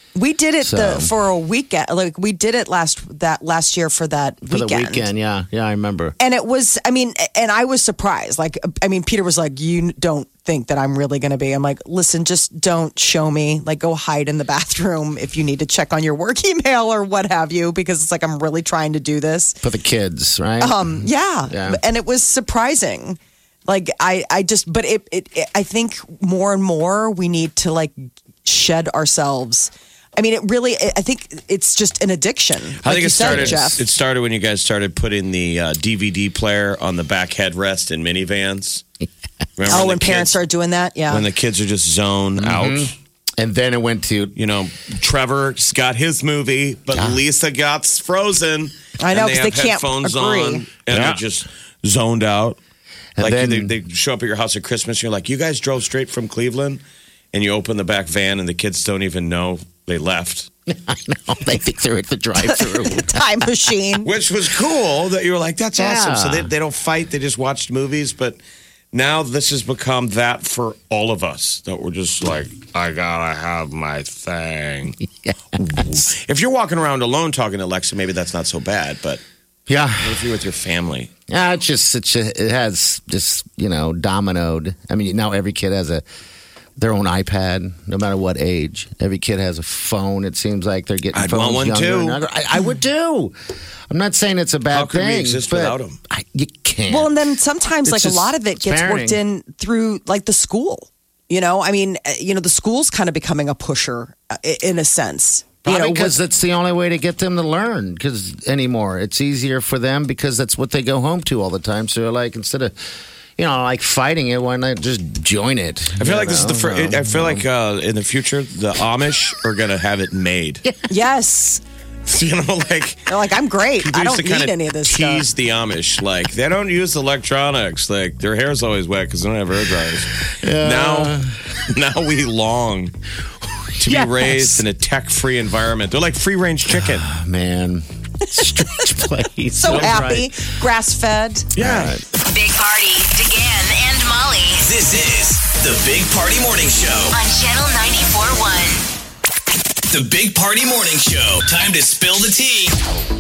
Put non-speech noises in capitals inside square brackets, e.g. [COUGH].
we did it the, So- for a weekend like we did it last that last year for that For the weekend, yeah, yeah, I remember. and it was i mean and i was surprised like i mean peter was like you don't think that i'm really going to be i'm like listen just don't show me like go hide in the bathroom if you need to check on your work [LAUGHS] email or what have you because it's like i'm really trying to do this For the kids, right? Mm-hmm. um yeah, Yeah. and it was surprising like i i just but it, it, it i think more and more we need to like shed ourselves i mean it really i think it's just an addiction I think it started. jeff It started when you guys started putting the uh, DVD player on the back headrest in minivans. Remember oh the when parents Mm-hmm. kids- start doing that yeah when the kids are just zoned out. and then it went to You know, Trevor's got his movie, but Lisa got Frozen. I know, And 'cause they have can't headphones agree. on, and Yeah. they're just zoned out. and like then they, they show up at your house at Christmas, and you're like, "You guys drove straight from Cleveland," and you open the back van, and the kids don't even know they left. I know [LAUGHS] they think they're at the drive-through. [LAUGHS] time machine which was cool that you were like, that's awesome. So they, Yeah. they don't fight, they just watched movies. But now this has become that for all of us that we're just like, I gotta have my thing. If you're walking around alone talking to Alexa, maybe that's not so bad. But yeah, if you're with your family, yeah. It's just it's just, it has just you know dominoed. I mean, now every kid has a their own iPad, no matter what age. Every kid has a phone. It seems like they're getting I'd want phones one younger too. and younger. I, I would too. I'm not saying it's a bad How could we thing. exist but without 'em? I, you can't. Well, and then sometimes, It's like a just- lot of it it's gets worked in parenting. through like the school. You know, I mean, uh, you know, the school's kind of becoming a pusher uh, i- in a sense. You know, because that's the only way to get them to learn. Because anymore, it's easier for them because that's what they go home to all the time. So like instead of you know like fighting it, why not just join it? I feel like this is the first. I feel like uh, in the future, the Amish are gonna have it made. with- [LAUGHS] yes, [LAUGHS] you know, like. they're like, I'm great. I used don't to kinda need any of this tease stuff. the Amish. Like they don't use electronics. Like their hair's always wet because they don't have hair dryers. Now, [LAUGHS] now we long to Yes. be raised in a tech-free environment. They're like free-range chicken. [SIGHS] man. [LAUGHS] Strange place. So All happy, right. grass fed. yeah. Big Party, DeGan and Molly This is the Big Party Morning Show. on Channel 94.1. The Big Party Morning Show. Time to spill the tea.